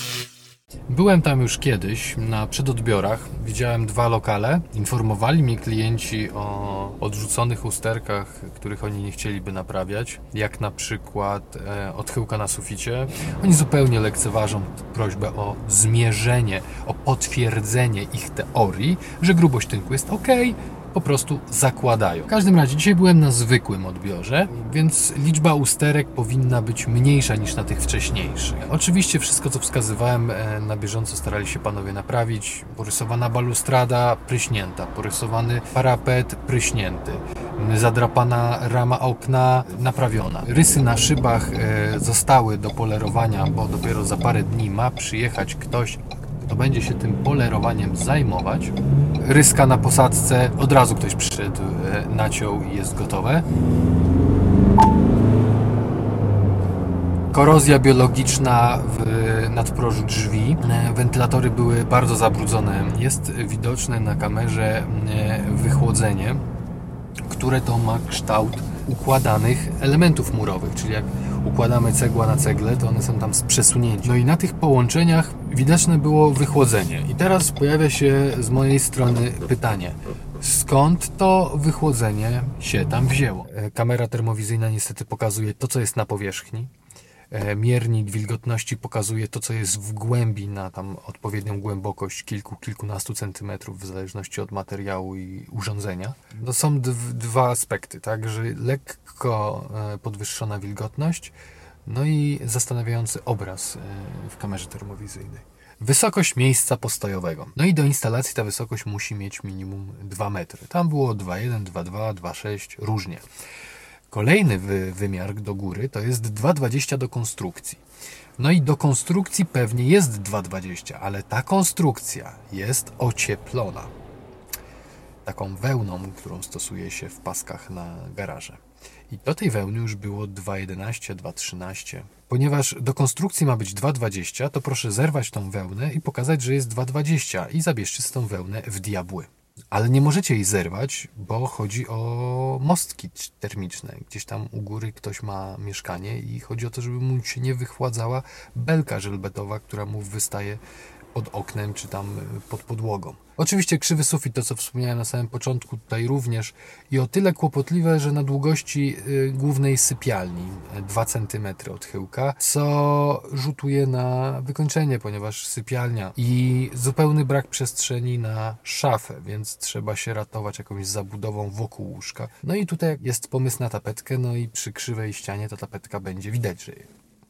Byłem tam już kiedyś na przedodbiorach. Widziałem dwa lokale. Informowali mnie klienci o odrzuconych usterkach, których oni nie chcieliby naprawiać, jak na przykład e, odchyłka na suficie. Oni zupełnie lekceważą prośbę o zmierzenie, o potwierdzenie ich teorii, że grubość tynku jest ok, po prostu zakładają. W każdym razie dzisiaj byłem na zwykłym odbiorze, więc liczba usterek powinna być mniejsza niż na tych wcześniejszych. Oczywiście wszystko co wskazywałem e, na bieżąco starali się panowie naprawić. Porysowana balustrada pryśnięta, porysowany parapet pryśnięty, zadrapana rama okna naprawiona. Rysy na szybach e, zostały do polerowania, bo dopiero za parę dni ma przyjechać ktoś, kto będzie się tym polerowaniem zajmować. Ryska na posadzce, od razu ktoś przyszedł, e, naciął i jest gotowe. Korozja biologiczna w nadprożu drzwi. E, Wentylatory były bardzo zabrudzone. Jest widoczne na kamerze e, wychłodzenie, które to ma kształt układanych elementów murowych, czyli jak układamy cegła na cegle, to one są tam z przesunięci. No i na tych połączeniach widoczne było wychłodzenie. I teraz pojawia się z mojej strony pytanie. Skąd to wychłodzenie się tam wzięło? E, Kamera termowizyjna niestety pokazuje to, co jest na powierzchni. E, Miernik wilgotności pokazuje to, co jest w głębi na tam odpowiednią głębokość kilku, kilkunastu centymetrów w zależności od materiału i urządzenia. No są dw- dwa aspekty, tak, że lekko e, podwyższona wilgotność, no i zastanawiający obraz e, w kamerze termowizyjnej. Wysokość miejsca postojowego. No i do instalacji ta wysokość musi mieć minimum 2 metry. Tam było 2,1, 2,2, 2,6, różnie. Kolejny wy, wymiar do góry to jest 2,20 do konstrukcji. No i do konstrukcji pewnie jest 2,20, ale ta konstrukcja jest ocieplona. Taką wełną, którą stosuje się w paskach na garaże. I do tej wełny już było 2,11, 2,13. Ponieważ do konstrukcji ma być 2,20, to proszę zerwać tą wełnę i pokazać, że jest 2,20 i zabierzcie z tą wełnę w diabły. Ale nie możecie jej zerwać, bo chodzi o mostki termiczne. Gdzieś tam u góry ktoś ma mieszkanie i chodzi o to, żeby mu się nie wychładzała belka żelbetowa, która mu wystaje pod oknem czy tam pod podłogą. Oczywiście krzywy sufit, to co wspomniałem na samym początku, tutaj również i o tyle kłopotliwe, że na długości y, głównej sypialni 2 cm odchyłka, co rzutuje na wykończenie, ponieważ sypialnia i zupełny brak przestrzeni na szafę, więc trzeba się ratować jakąś zabudową wokół łóżka. No i tutaj jest pomysł na tapetkę, no i przy krzywej ścianie ta tapetka będzie widać, że